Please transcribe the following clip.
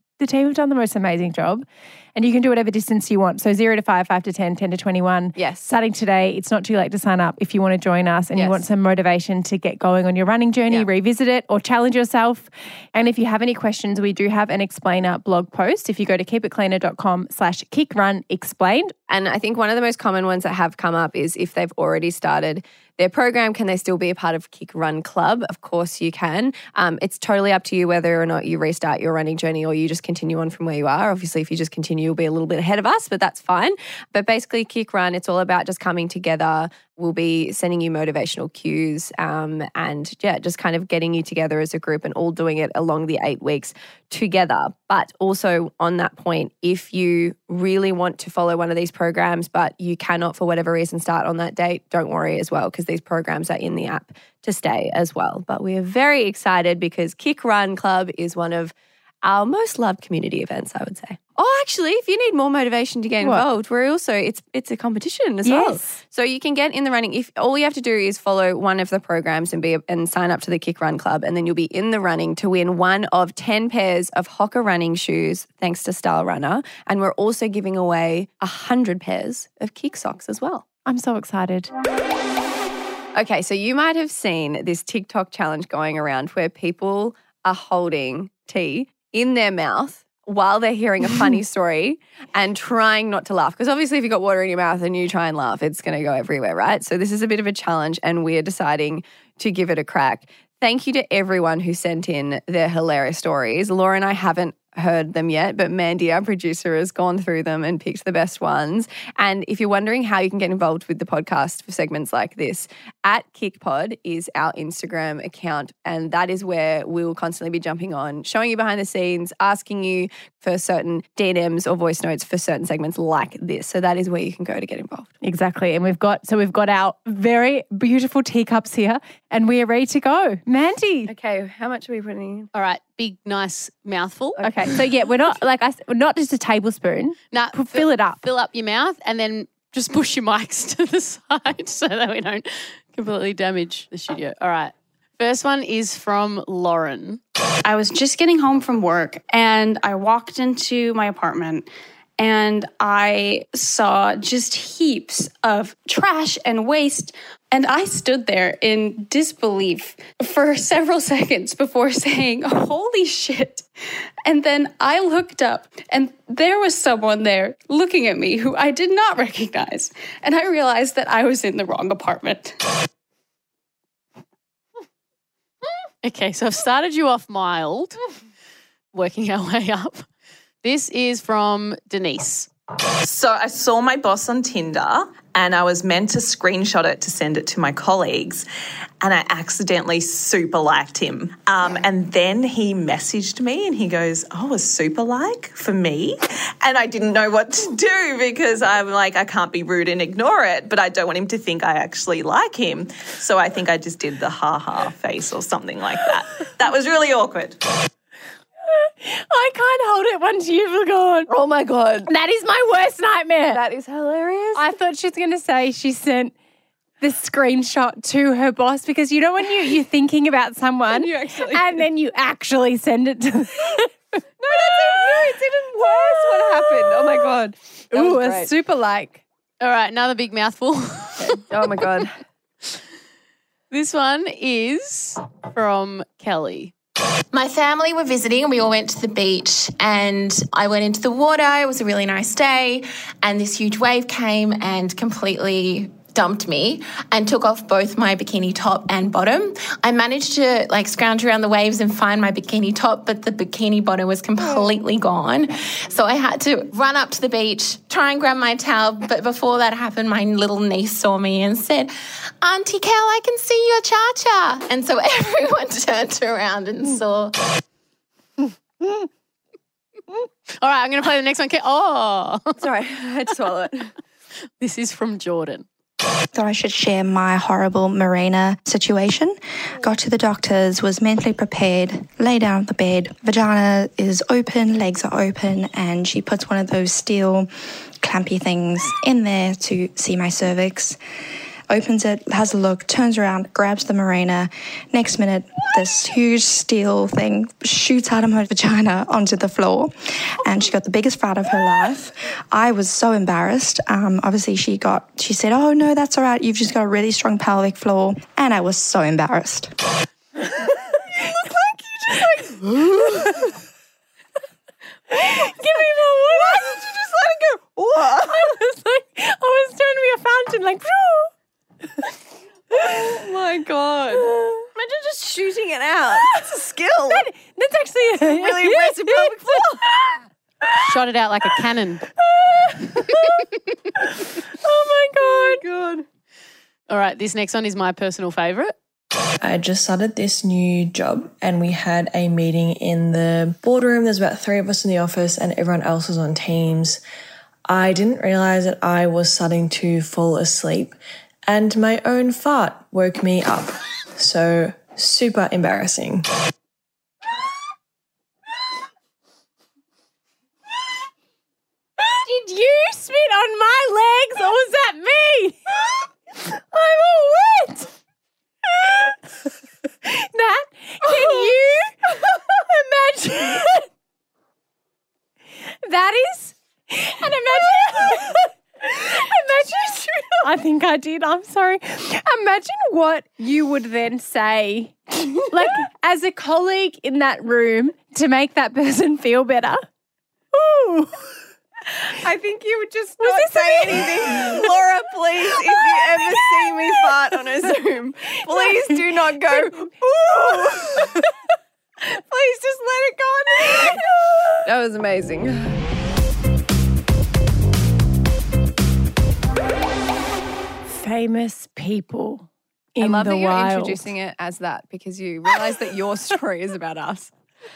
the team have done the most amazing job. And you can do whatever distance you want. So zero to five, five to 10, 10 to 21. Yes. Starting today, it's not too late to sign up if you want to join us and you want some motivation to get going on your running journey, Yeah. revisit it or challenge yourself. And if you have any questions, we do have an explainer blog post. If you go to keepitcleaner.com slash kick run explained. And I think one of the most common ones that have come up is if they've already started their program, can they still be a part of KICRUN Club? Of course you can. Um, it's totally up to you whether or not you restart your running journey or you just continue on from where you are. Obviously, if you just continue, you'll be a little bit ahead of us, but that's fine. But basically, KICRUN, it's all about just coming together. We'll be sending you motivational cues um, and, yeah, just kind of getting you together as a group and all doing it along the eight weeks together. But also, on that point, if you really want to follow one of these programs, but you cannot, for whatever reason, start on that date, don't worry as well, because these programs are in the app to stay as well. But we are very excited because KICRUN Club is one of our most loved community events, I would say. Oh, actually, if you need more motivation to get What? involved, we're also it's it's a competition as well. So you can get in the running. If all you have to do is follow one of the programs and be and sign up to the KICRUN Club, and then you'll be in the running to win one of ten pairs of Hoka running shoes, thanks to Style Runner. And we're also giving away a hundred pairs of Kick socks as well. I'm so excited. Okay, so you might have seen this TikTok challenge going around where people are holding tea in their mouth while they're hearing a funny story and trying not to laugh. Because obviously, if you've got water in your mouth and you try and laugh, it's going to go everywhere, right? So, this is a bit of a challenge, and we're deciding to give it a crack. Thank you to everyone who sent in their hilarious stories. Laura and I haven't heard them yet, but Mandy, our producer, has gone through them and picked the best ones. And if you're wondering how you can get involved with the podcast for segments like this, at KickPod is our Instagram account. And that is where we will constantly be jumping on, showing you behind the scenes, asking you for certain DMs or voice notes for certain segments like this. So that is where you can go to get involved. Exactly. And we've got, so we've got our very beautiful teacups here and we are ready to go. Mandy. Okay, how much are we putting in? All right, big, nice mouthful. Okay. So yeah, we're not like I, s- we're not just a tablespoon. Now, P- Fill it up. Fill up your mouth and then just push your mics to the side so that we don't completely damage the studio. All right. First one is from Lauren. I was just getting home from work and I walked into my apartment and I saw just heaps of trash and waste. And I stood there in disbelief for several seconds before saying, Holy shit. And then I looked up and there was someone there looking at me who I did not recognize. And I realized that I was in the wrong apartment. Okay, so I've started you off mild, working our way up. This is from Denise. So I saw my boss on Tinder and I was meant to screenshot it to send it to my colleagues. And I accidentally super liked him. Um, and then he messaged me and he goes, Oh, a super like for me? And I didn't know what to do because I'm like, I can't be rude and ignore it, but I don't want him to think I actually like him. So I think I just did the ha ha face or something like that. That was really awkward. I can't hold it once you've gone. Oh my God. That is my worst nightmare. That is hilarious. I thought she was going to say she sent the screenshot to her boss because you know when you you're thinking about someone you actually- and then you actually send it to them. no, that's no, it's even worse. What happened? Oh my God. That was Ooh, a super like. All right, another big mouthful. Oh my God. this one is from Kelly. My family were visiting and we all went to the beach and I went into the water. It was a really nice day and this huge wave came and completely dumped me and took off both my bikini top and bottom. I managed to like scrounge around the waves and find my bikini top, but the bikini bottom was completely gone. So I had to run up to the beach, try and grab my towel. But before that happened, my little niece saw me and said, Auntie Kel, I can see your cha cha. And so everyone turned around and saw. All right, I'm going to play the next one. Ke- Oh, Sorry, I had to swallow it. this is from Jordan. Thought I should share my horrible Mirena situation. Got to the doctors, was mentally prepared, lay down on the bed. Vagina is open, legs are open, and she puts one of those steel clampy things in there to see my cervix. Opens it, has a look, turns around, grabs the Mirena. Next minute, this huge steel thing shoots out of her vagina onto the floor, and she got the biggest fart of her life. I was so embarrassed. Um, obviously, she got, she said, "Oh no, that's all right. You've just got a really strong pelvic floor," and I was so embarrassed. You look like you just like. Give me more water. Why did you just let it go? What? I was like, I was trying to be a fountain, like. Oh my God. Imagine just shooting it out. That's a skill. That's actually a really impressive pelvic floor. Shot it out like a cannon. Oh, oh my god. God. All right, this next one is my personal favorite. I just started this new job and we had a meeting in the boardroom. There's about three of us in the office and everyone else was on Teams. I didn't realize that I was starting to fall asleep and my own fart woke me up. So, super embarrassing. Did you spit on my legs or was that me? I'm all wet. Nat, can you imagine? that is, and imagine, imagine. I think I did. I'm sorry. Imagine what you would then say like as a colleague in that room to make that person feel better. Ooh. I think you would just not say anything. Laura, please, if you ever see me fart on a Zoom, please do not go, ooh. please just let it go. that was amazing. Famous people in I love the that you're wild. introducing it as that because you realize that your story is about us.